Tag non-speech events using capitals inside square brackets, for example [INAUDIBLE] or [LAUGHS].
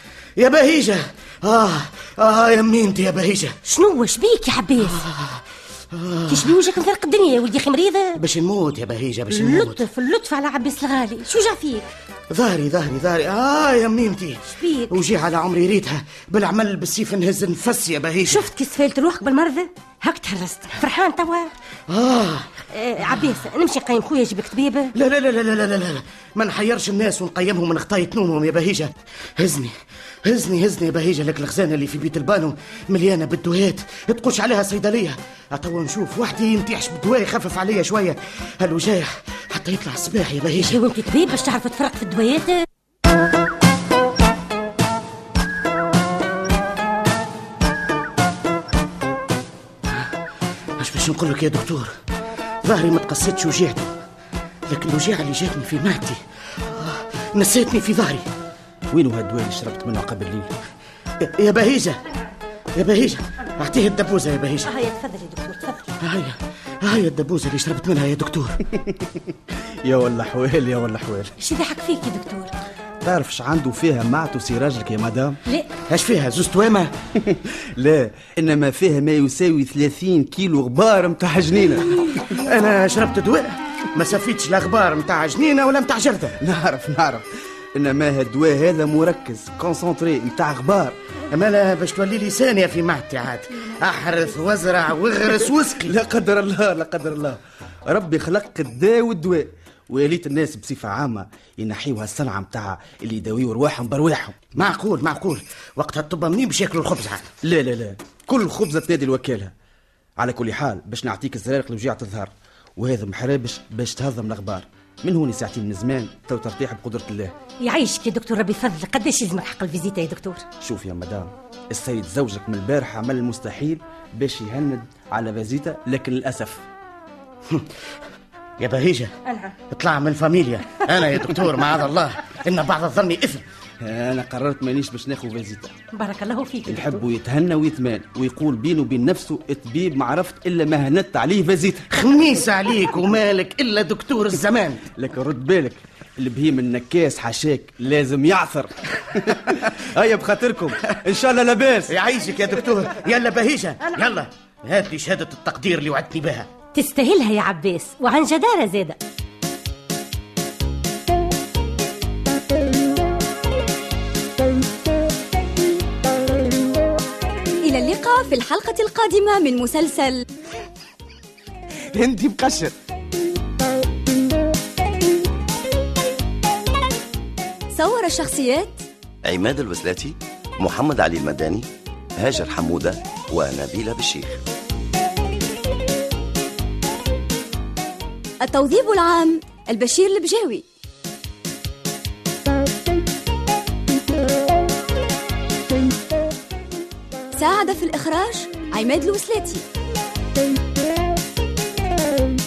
يا بهيجة آه آه يا ميمتي يا بهيجة شنو واش بيك يا عباس كيش بوجهك مفرق الدنيا يا ولدي خي مريضه باش نموت يا بهيجة باش نموت اللطف اللطف على عباس الغالي شو جا فيك ظهري ظهري ظهري آه يا ميمتي بيك؟ وجي على عمري ريتها بالعمل بالسيف نهز نفس يا بهيجة شفت كي سفلت روحك بالمرضى هاك تهرست فرحان توا آه آه عباس نمشي نقيم خويا جبك طبيبه لا لا لا لا لا لا لا لا ما نحيرش الناس ونقيمهم من خطايا نومهم يا بهيجة هزني هزني هزني يا بهيجة لك الخزانة اللي في بيت البانو مليانة بالدويات تقوش عليها صيدلية أتوا نشوف وحدي ينتيحش بالدواء يخفف عليا شوية الوجاح حتى يطلع الصباح يا بهيجة شو انت طبيب باش تعرف تفرق في الدويات اش باش نقول لك يا دكتور ظهري ما تقصتش وجعته لكن الوجيعة اللي جاتني في معدتي آه، نسيتني في ظهري وينو هالدواء اللي شربت منه قبل ليلة يا- يا بهيجة يا بهيجة أعطيه الدبوزة يا بهيجة هيا تفضل يا دكتور تفضل هيا هيا الدبوزة اللي شربت منها يا دكتور [LAUGHS] يا ولا حوال يا ولا حوال اش يضحك فيك يا دكتور تعرفش عنده فيها معتو سراجك يا مدام [LAUGHS] لا اش فيها زوز توامة لا إنما فيها ما يساوي 30 كيلو غبار متاع جنينة [LAUGHS] انا شربت دواء ما سفيتش لا غبار متاع جنينه ولا متاع جرده نعرف نعرف انما هالدواء هذا مركز كونسونتري نتاع غبار اما لا باش تولي لي ثانيه في معدتي عاد احرث وازرع واغرس واسقي لا قدر الله لا قدر الله ربي خلق الداء والدواء وليت الناس بصفة عامة ينحيوها الصنعة متاع اللي يداويو رواحهم برواحهم معقول معقول وقتها الطب منين باش ياكلوا الخبز عاد لا لا لا كل خبزة تنادي الوكالة على كل حال باش نعطيك الزرارق لوجيعة الظهر وهذا محرابش باش تهضم الغبار من هوني ساعتين من زمان تو ترتاح بقدرة الله يعيشك يا دكتور ربي يفضلك قداش يلزمك حق الفيزيتا يا دكتور شوف يا مدام السيد زوجك من البارح عمل المستحيل باش يهند على بازيتا لكن للأسف يا بهيجه نعم اطلع من الفاميليا انا يا دكتور معاذ الله ان بعض الظن اثم انا قررت مانيش باش ناخذ فيزيتا بارك الله فيك يا دكتور. يحب يتهنى ويتمان ويقول بينه وبين نفسه الطبيب ما عرفت الا ما هندت عليه فيزيتا خميس عليك ومالك الا دكتور الزمان لكن رد بالك البهيم النكاس حشاك لازم يعثر [LAUGHS] هيا بخاطركم ان شاء الله لاباس يعيشك يا دكتور يلا بهيجه يلا هات لي شهاده التقدير اللي وعدتني بها تستاهلها يا عباس وعن جدارة زادة إلى اللقاء في الحلقة القادمة من مسلسل هندي مقشر صور الشخصيات عماد الوزلاتي محمد علي المداني هاجر حمودة ونبيلة بالشيخ التوظيف العام البشير البجاوي ساعد في الإخراج عماد الوسلاتي